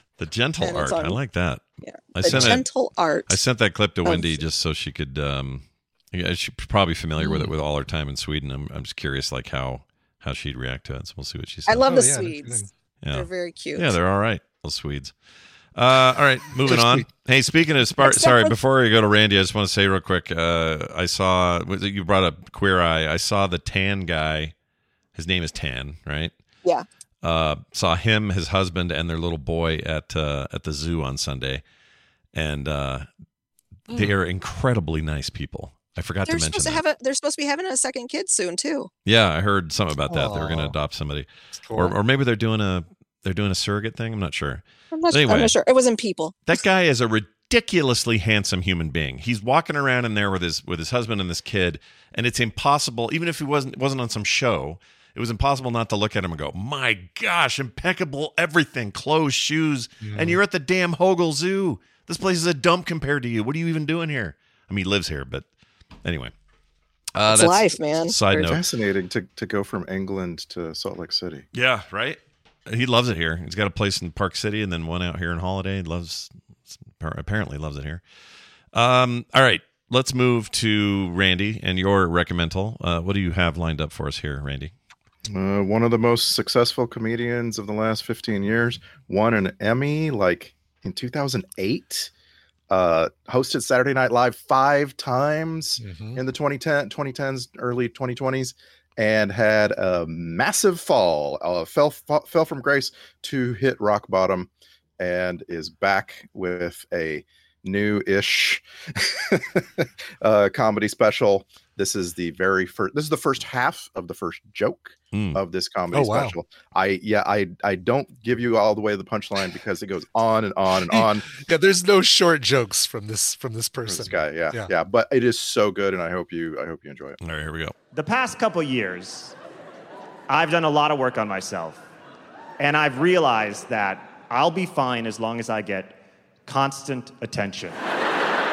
The gentle art. it's I like that. Yeah, I the sent gentle it, art I sent that clip to of- Wendy just so she could. Um, yeah, she's probably familiar with it Mm. with all her time in Sweden. I'm, I'm just curious, like how how she'd react to it. So we'll see what she says. I love Oh, the yeah, Swedes. Yeah. They're very cute. Yeah, they're all right. Those Swedes. Uh, all right, moving on. Hey, speaking of Spar- sorry, before we go to Randy, I just want to say real quick. Uh, I saw you brought up Queer Eye. I saw the Tan guy. His name is Tan, right? Yeah. Uh, saw him, his husband, and their little boy at uh, at the zoo on Sunday, and uh, they are incredibly nice people. I forgot They're to mention supposed to that. have a they're supposed to be having a second kid soon too. Yeah, I heard something about that. They were going to adopt somebody, cool. or or maybe they're doing a they're doing a surrogate thing. I'm not sure. I'm not, But I'm anyway. not sure. It wasn't people. That guy is a ridiculously handsome human being. He's walking around in there with his with his husband and this kid, and it's impossible. Even if he wasn't wasn't on some show, it was impossible not to look at him and go, "My gosh, impeccable everything, clothes, shoes, and you're at the damn Hogle Zoo. This place is a dump compared to you. What are you even doing here?" I mean, he lives here, but anyway. Uh, It's that's life, man. Side Very note. Fascinating to, to go from England to Salt Lake City. Yeah, right. He loves it here. He's got a place in Park City and then one out here in Holladay. He loves apparently loves it here. Um, all right, let's move to Randy and your recommendal. Uh, what do you have lined up for us here, Randy? Uh, one of the most successful comedians of the last 15 years won an Emmy like in 2008. Uh, hosted Saturday Night Live five times Mhm. in the 2010, 2010s, early 2020s, and had a massive fall. Uh, fell fell from grace to hit rock bottom, and is back with a new-ish uh, comedy special. This is the very first. This is the first half of the first joke Mm. of this comedy Oh, wow. special. I yeah I I don't give you all the way to the punchline because it goes on and on and on. yeah, there's no short jokes from this from this for person. This guy, yeah, Yeah. yeah, but it is so good, and I hope you I hope you enjoy it. All right, here we go. The past couple years, I've done a lot of work on myself. And I've realized that I'll be fine as long as I get constant attention.